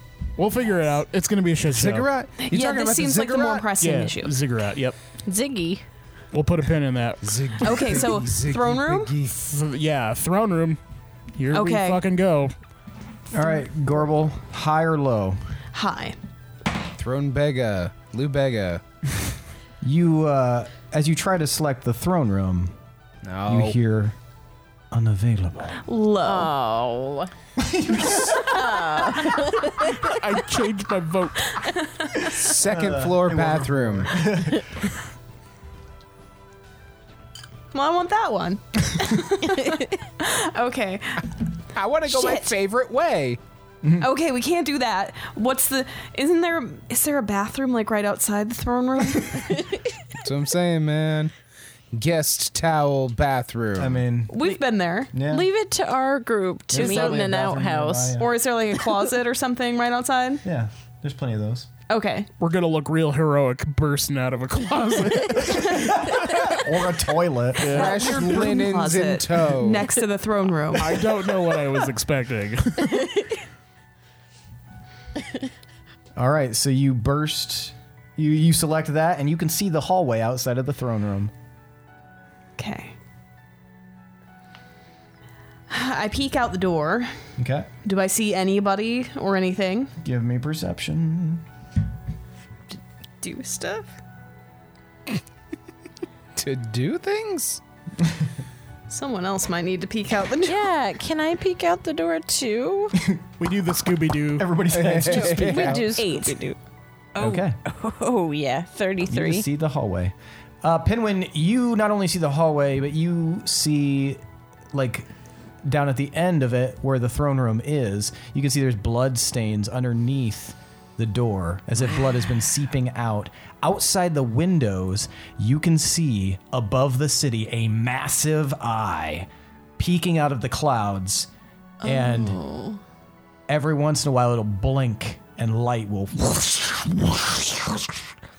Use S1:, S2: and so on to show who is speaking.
S1: We'll figure it out. It's gonna be a shit show.
S2: Ziggurat? You
S3: yeah,
S2: talking
S3: this
S2: about
S3: seems
S2: the
S3: like the more
S2: ziggurat?
S3: pressing
S1: Yeah,
S3: issue.
S1: ziggurat. Yep.
S4: Ziggy.
S1: We'll put a pin in that.
S3: Okay, so throne room.
S1: Th- yeah, throne room. Here we
S3: Okay.
S1: fucking go.
S5: All right, Gorble, high or low?
S3: Hi.
S2: Throne Bega. Lou Bega.
S5: You, uh, as you try to select the throne room,
S2: No.
S5: you hear unavailable.
S3: Low.
S4: Oh.
S1: I changed my vote.
S2: Second floor bathroom.
S3: Well, I want that one. okay.
S2: I want to go my
S3: Shit.
S2: favorite way.
S3: Okay, we can't do that. What's the Isn't there is there a bathroom like right outside the throne room?
S2: That's what I'm saying, man. Guest towel bathroom.
S5: I mean,
S3: We've been there.
S5: yeah.
S4: Leave it to our group to
S5: There's
S4: meet in
S5: probably a
S4: an
S5: bathroom
S4: outhouse.
S5: nearby,
S3: Or is there like a closet or something right outside?
S5: yeah. yeah, there's plenty of those.
S3: Okay.
S1: We're gonna look real heroic bursting out of a closet.
S6: or a toilet.
S2: fresh linens in
S3: Closet
S2: tow.
S3: Next to the throne room.
S1: I don't know what I was expecting.
S5: All right, so you burst, you you select that, and you can see the hallway outside of the throne room.
S3: Okay. I peek out the door.
S5: Okay,
S3: Do I see anybody or anything?
S5: give me perception.
S3: Do stuff?
S2: to do things?
S3: Someone else might need to peek out the door.
S4: Yeah, can I peek out the door too?
S1: We do the Scooby Doo.
S5: Everybody's hands just speak
S4: We
S5: out.
S4: do eight.
S5: Okay,
S4: Oh yeah,
S5: you
S4: thirty-three.
S5: see the hallway. Uh, Pinwin, you not only see the hallway, but you see, like, down at the end of it where the throne room is. You can see there's blood stains underneath the door, as if blood has been seeping out. Outside the windows, you can see above the city a massive eye peeking out of the clouds, and every once in a while it'll blink and light will